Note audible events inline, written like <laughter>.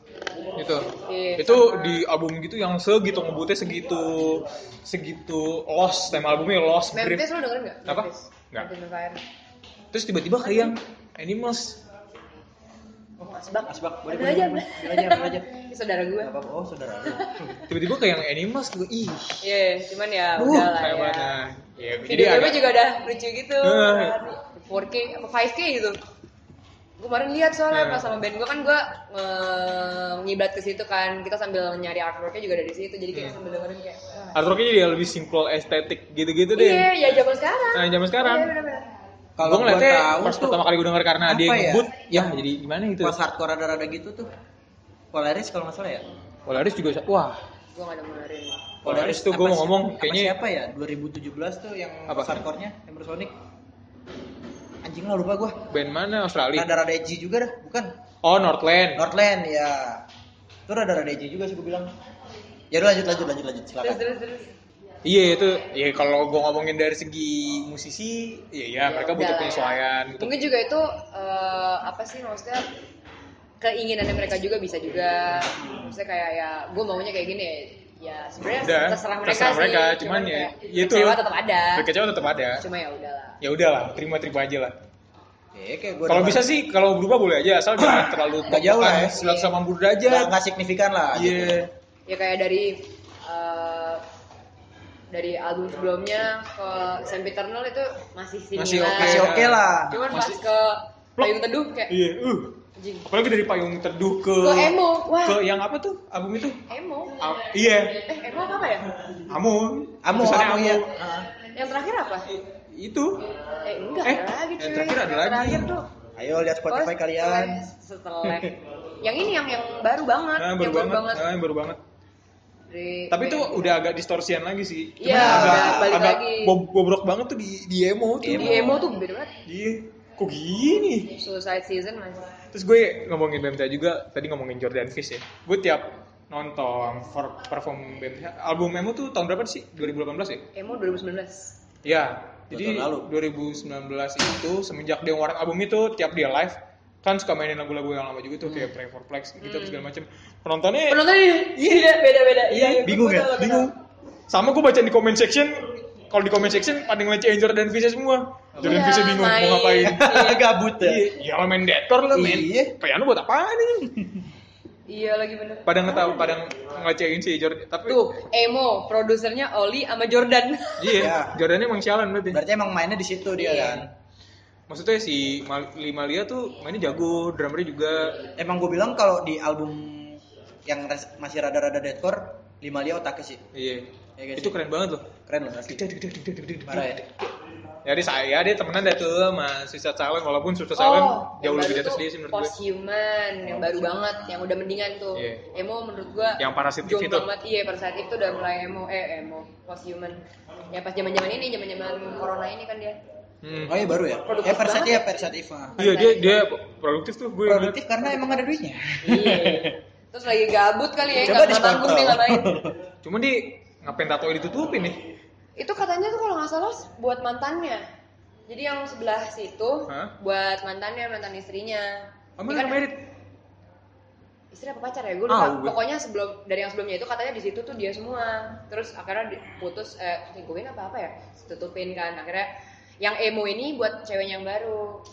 gitu Iya, itu sama. di album gitu yang segitu ngebutnya segitu segitu lost tema albumnya lost grief Memphis lo dengerin nggak? Apa? Memphis. Nggak. Memphis Vampire. terus tiba-tiba kayak yang animals Asbak. Asbak, boleh, Ambil aja, boleh, ambil. boleh. Ambil aja, ambil aja. Ini saudara gue. Nggak apa-apa. oh saudara lu. tiba-tiba kayak yang animals gitu ih Iya, cuman ya Uh, udah lah kayak ya. mana ya jadi Video agak gue juga udah lucu gitu. Eh. 4K apa 5K gitu. Gue kemarin lihat soalnya Eh. pas sama band gue kan gue eh, ngiblat ke situ kan. Kita sambil nyari artworknya juga dari situ. Jadi Hmm. kayak sambil dengerin kayak wah. artworknya jadi lebih simple estetik gitu-gitu deh Iya, ya zaman sekarang. nah zaman sekarang Iya, bener-bener. kalau kalau gue gua ngeliatnya tahu pas tuh, pertama kali gue denger karena apa dia ya? ngebut ya Yang- jadi gimana gitu pas hardcore rada-rada gitu tuh Polaris kalau nggak salah ya Polaris juga wah Gue gak dengerin. Polaris tuh gue apa mau sih- ngomong apa kayaknya siapa ya 2017 tuh yang Apa? pas hardcore-nya Hammersonic anjing lah lupa gua band mana Australia rada-rada edgy juga dah bukan oh Northland Northland ya itu rada-rada edgy juga sih gua bilang ya udah lanjut lanjut lanjut lanjut Terus silakan terus terus. Iya itu, ya kalau gue ngomongin dari segi musisi, ya ya mereka Udah butuh lah ya. penyesuaian. gitu. butuh- Mungkin juga itu eh, apa sih maksudnya keinginannya mereka juga bisa juga. Maksudnya kayak ya gue maunya kayak gini ya. Ya sebenarnya Udah, terserah mereka terserah sih. mereka, cuman ya, kayak ya itu. kecewa tetap ada. Kecewa tetap ada. Cuma ya udahlah. Ya udahlah, terima-terima aja lah. ya, kayak gua Kalau dengar. bisa sih, kalau berubah boleh aja, asal jangan terlalu Nggak jauh lah ya. 180 nggak derajat. nggak signifikan lah gitu. Iya. Ya kayak dari eh, dari album sebelumnya ke Sempiternal itu masih similar. Masih oke. masih oke lah Cuman Masih- pas ke Payung Teduh kayak Iya. Uh. anjing. Apalagi dari payung teduh ke Ke emo, wah. ke yang apa tuh album itu? Emo. A- iya. Eh, emo apa ya? Amun. Amo, Tulisannya amo ya. Yang terakhir apa? Itu. Eh, enggak Eh, ada lagi yang cuy. terakhir ada lagi. terakhir tuh. Ayo lihat Spotify Oh, kalian. Setelah. <laughs> setelah. yang ini yang yang baru banget, Iya. Nah, yang baru banget. Nah, baru banget. Dari- Tapi itu dari- udah agak distorsian lagi sih. Cuman Iya, agak, udah balik agak lagi. bob- bobrok banget tuh di di emo tuh. di emo tuh beda banget. Iya. Kok gini? Suicide Season masih. Terus gue ngomongin BMTA juga, tadi ngomongin Jordan Fish ya. Gue tiap nonton for- perform BMTA, album emo tuh tahun berapa sih? 2018 ya? Emo 2019. Ya. Dua Jadi tahun lalu. 2019 itu semenjak dia ngeluarin album itu tiap dia live kan suka mainin lagu-lagu yang lama juga tuh kayak Hmm. Pray for Flex gitu terus segala macam. Penontonnya Penontonnya iya beda-beda. Iya, iya, Eh. bingung gua ya? tau, gua tau. Bingung. Sama gue baca di comment section, kalau di comment section pada ngelecehin Jordan Fisher semua. Jordan Iya, Fisher bingung mau main. ngapain. <laughs> Gabut ya. Iya, lo main deathcore lo main. Iya. Piano buat apaan ini? Iya lagi bener. Pada ngetahu, pada ngelecehin si Jordan. Tapi Tuh, emo produsernya Oli sama Jordan. <laughs> Iya, Ya. Jordan emang sialan berarti. Iya. Berarti emang mainnya di situ dia kan. maksudnya si Mal- Limalia tuh mainnya jago, drummernya juga Emang gue bilang kalau di album yang res- masih rada-rada deadcore, lima lia otaknya sih. iya. Iya nggak itu sih? keren banget loh. Keren loh asli. Parah ya. Jadi saya ya, dia temenan dah tuh sama Suicide Silent walaupun Suicide Silent Oh, jauh lebih di atas dia sih menurut gue. Oh, Posthuman yang baru banget, yang udah mendingan tuh. Iya. Emo menurut gua Yang parasitif jong itu. banget. Iya, parasitif itu udah mulai emo eh emo posthuman. Ya pas zaman-zaman ini, zaman-zaman corona ini kan dia. Hmm. Oh iya baru ya. Produktif Ya Versace banget. ya Versace Eva. Iya dia dia produktif tuh gue. Produktif karena emang ada duitnya. <laughs> Iya. Terus lagi gabut kali ya, Coba nggak nggak manggung dia nggak main. ngeliat. Cuma dia ngapain tato ditutupin nih? Itu katanya tuh kalau nggak salah buat mantannya. Jadi yang sebelah situ Hah? buat mantannya, mantan istrinya. Kamu Ini kan kan <laughs> merit. istri apa pacar ya gue Ah, lupa gue. pokoknya sebelum dari yang sebelumnya itu katanya di situ tuh dia semua terus akhirnya di- putus eh selingkuhin apa apa ya tutupin kan akhirnya yang emo ini buat ceweknya yang baru